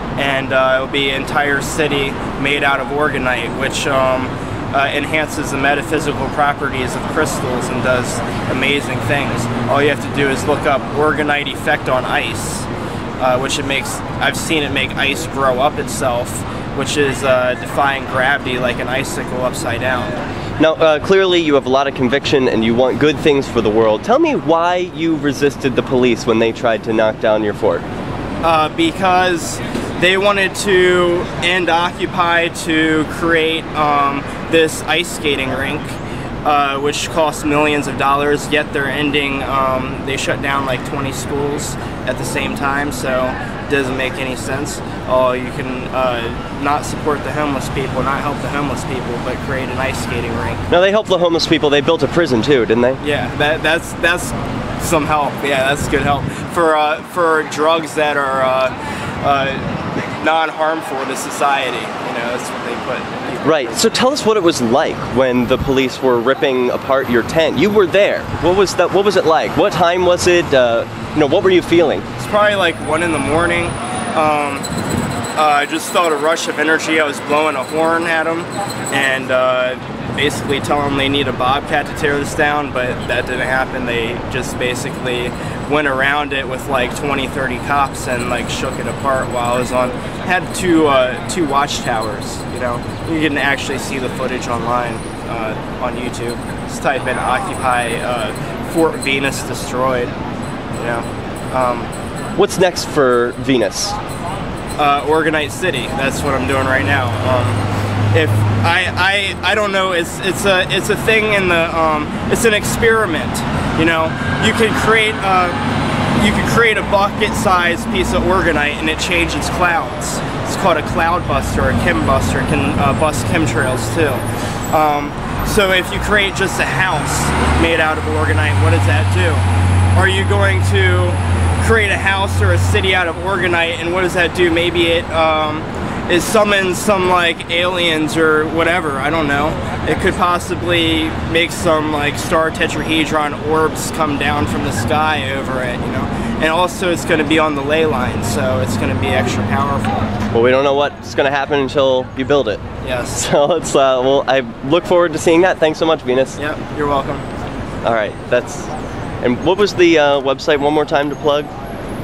and uh, it'll be entire city made out of Orgonite, which um, uh, enhances the metaphysical properties of crystals and does amazing things. All you have to do is look up Orgonite effect on ice, uh, which it makes. I've seen it make ice grow up itself, which is uh, defying gravity like an icicle upside down. Now, uh, clearly you have a lot of conviction and you want good things for the world. Tell me why you resisted the police when they tried to knock down your fort. uh, because they wanted to end Occupy to create um, this ice skating rink, uh, which costs millions of dollars. Yet they're ending. Um, they shut down like 20 schools at the same time, so it doesn't make any sense. Oh, you can uh, not support the homeless people, not help the homeless people, but create an ice skating rink. Now, they helped the homeless people. They built a prison too, didn't they? Yeah, that that's that's some help. Yeah, that's good help for uh, for drugs that are uh, uh, non-harmful to society. You know, that's what they put. Right. So tell us what it was like when the police were ripping apart your tent. You were there. What was that? What was it like? What time was it? Uh, you know, what were you feeling? It's probably like one in the morning. Um, uh, I just felt a rush of energy. I was blowing a horn at them and uh, basically telling them they need a bobcat to tear this down, but that didn't happen. They just basically went around it with like 20, 30 cops and like shook it apart while I was on had two uh, two watchtowers. You know, you can actually see the footage online uh, on YouTube. Just type in "Occupy uh, Fort Venus Destroyed." You know, um, What's next for Venus? uh, Orgonite City. That's what I'm doing right now. Um, if I, I I don't know, it's it's a it's a thing in the um, it's an experiment. You know, you can create a you can create a bucket-sized piece of Orgonite and it changes clouds. It's called a cloud buster, a chem buster. It can uh, bust chemtrails too. Um, so if you create just a house made out of Orgonite, what does that do? Are you going to create a house or a city out of Orgonite, and what does that do? Maybe it um, it summons some like aliens or whatever. I don't know. It could possibly make some like star tetrahedron orbs come down from the sky over it, you know. And also, it's going to be on the ley line, so it's going to be extra powerful. Well, we don't know what's going to happen until you build it. Yes. So let's. Uh, well, I look forward to seeing that. Thanks so much, Venus. Yep. You're welcome. All right, that's. And what was the uh, website one more time to plug?